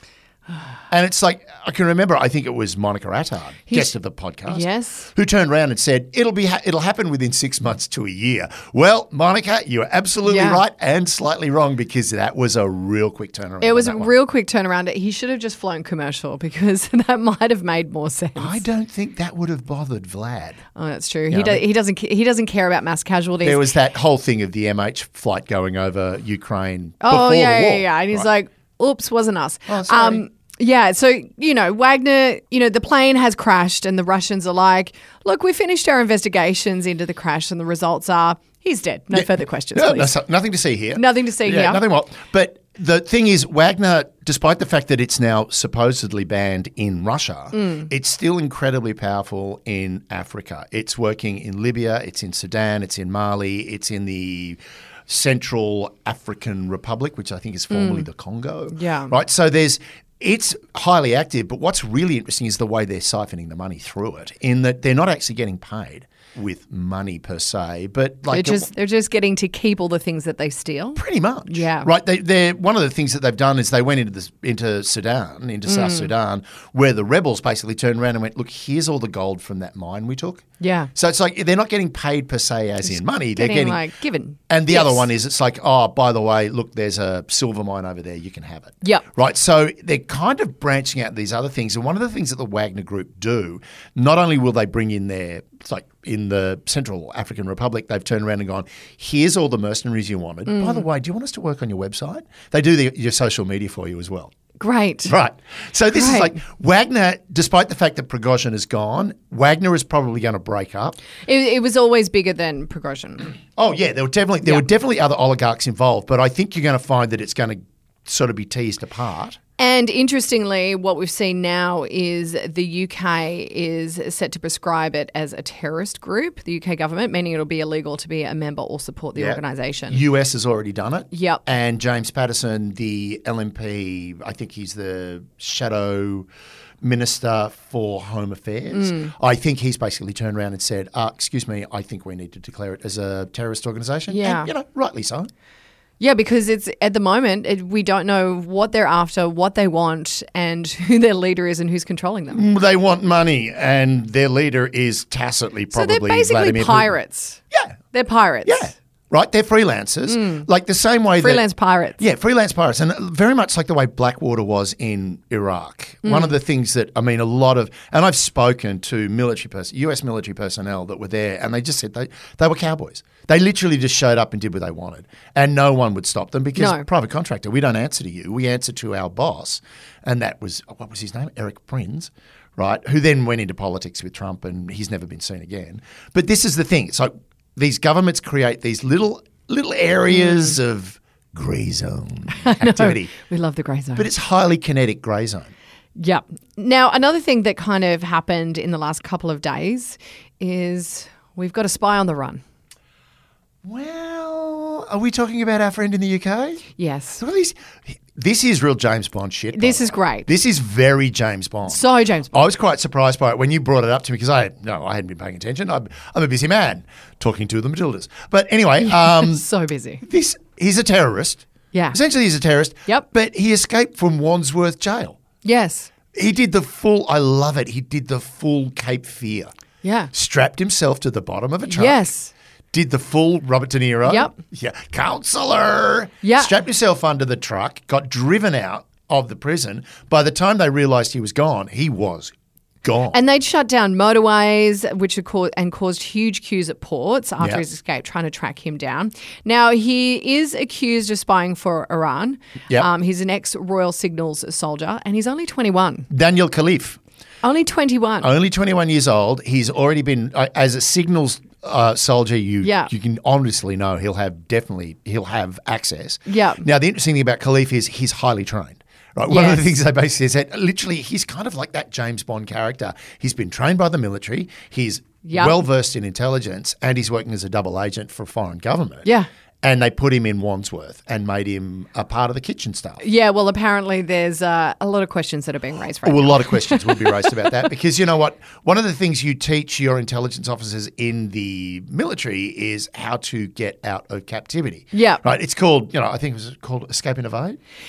And it's like, I can remember, I think it was Monica Attard, guest of the podcast. Yes. Who turned around and said, it'll be, ha- it'll happen within six months to a year. Well, Monica, you're absolutely Yeah. right and slightly wrong because that was a real quick turnaround. It on was a that one. real quick turnaround. He should have just flown commercial because that might have made more sense. I don't think that would have bothered Vlad. Oh, that's true. He, do, he doesn't. ca- He doesn't care about mass casualties. There was that whole thing of the MH flight going over Ukraine oh before yeah, the war. yeah, yeah. And he's right? like, "Oops, wasn't us." Um, Oh, sorry. yeah. So you know, Wagner. You know, the plane has crashed, and the Russians are like, "Look, we finished our investigations into the crash, and the results are he's dead. No further questions, No, please." no, nothing to see here. Nothing to see yeah, here. Nothing more. But the thing is, Wagner, despite the fact that it's now supposedly banned in Russia, Mm. it's still incredibly powerful in Africa. It's working in Libya, it's in Sudan, it's in Mali, it's in the Central African Republic, which I think is formerly the Congo. Mm. Yeah. Right. So there's. It's highly active, but what's really interesting is the way they're siphoning the money through it, in that they're not actually getting paid with money per se, but they're like the- just they're just getting to keep all the things that they steal. Pretty much, Yeah. Right. They, they're one of the things that they've done is they went into this into Sudan, into South Mm. Sudan, where the rebels basically turned around and went, "Look, here's all the gold from that mine we took." Yeah. So it's like they're not getting paid per se, as in money. they're Getting, getting. like given. and the other Yes. one is it's like, oh, by the way, look, there's a silver mine over there. You can have it. Yep. Right. So they're kind of branching out these other things. And one of the things that the Wagner Group do, not only will they bring in their, it's like in the Central African Republic, they've turned around and gone, here's all the mercenaries you wanted. By Mm. the way, do you want us to work on your website? They do the, your social media for you as well. Great. Right. So this is Right. like Wagner, despite the fact that Prigozhin is gone, Wagner is probably going to break up. It, it was always bigger than progression. Oh yeah, there were definitely there were definitely other oligarchs involved, but I think you're going to find that it's going to sort of be teased apart. And interestingly, what we've seen now is the UK is set to prescribe it as a terrorist group, the UK government, meaning it'll be illegal to be a member or support the Yeah. organisation. US has already done it. Yep. And James Patterson, the LNP, I think he's the shadow minister for home affairs. Mm. I think he's basically turned around and said, uh, "Excuse me, I think we need to declare it as a terrorist organisation." Yeah. And, you know, rightly so. Yeah, because it's at the moment, it, we don't know what they're after, what they want, and who their leader is and who's controlling them. They want money, and their leader is tacitly So probably they're basically Vladimir Putin. pirates. Yeah. They're pirates. Yeah. Right? They're freelancers. Like the same way that Mm. Freelance pirates. Yeah, freelance pirates, and very much like the way Blackwater was in Iraq. Mm. One of the things that I mean, a lot of, and I've spoken to military person, U.S. military personnel that were there, and they just said they they were cowboys. They literally just showed up and did what they wanted, and no one would stop them because No. private contractor, we don't answer to you, we answer to our boss, and that was what was his name, Eric Prinz. Right, who then went into politics with Trump, and he's never been seen again. But this is the thing: it's like these governments create these little little areas Mm. of grey zone activity. We love the grey zone. But it's highly kinetic grey zone. Yeah. Now, another thing that kind of happened in the last couple of days is we've got a spy on the run. Well, are we talking about our friend in the UK? Yes. Some of these, this is real James Bond shit. by This the is way. great. This is very James Bond. So James Bond. I was quite surprised by it when you brought it up to me because I no, I hadn't been paying attention. I'm, I'm a busy man talking to the Matildas. But anyway, um, so busy. this he's a terrorist. Yeah. Essentially, he's a terrorist. Yep. But he escaped from Wandsworth Jail. Yes. He did the full. I love it. He did the full Cape Fear. Yeah. Strapped himself to the bottom of a truck. Yes. Did the full Robert De Niro. Yep. Yeah. Counselor. Yeah. Strapped himself under the truck. Got driven out of the prison. By the time they realised he was gone, he was gone. And they'd shut down motorways, which had caused and caused huge queues at ports after Yeah. his escape, trying to track him down. Now he is accused of spying for Iran. Yep. Um, he's an ex Royal Signals soldier, and he's only twenty one. Daniel Khalif. Only twenty one. only 21 years old. He's already been uh, as a signals uh, soldier. You Yeah. you can honestly know he'll have definitely he'll have access. Yeah. Now the interesting thing about Khalif is he's highly trained. Right. One of the Yes. things they basically said, literally, he's kind of like that James Bond character. He's been trained by the military. He's Yeah. well versed in intelligence, and he's working as a double agent for a foreign government. Yeah. And they put him in Wandsworth and made him a part of the kitchen staff. Yeah. Well, apparently there's uh, a lot of questions that are being raised right Well, a lot of questions will be raised about that because you know what? One of the things you teach your intelligence officers in the military is how to get out of captivity. Yeah. Right? It's called, you know, I think it was called Escape and Evade.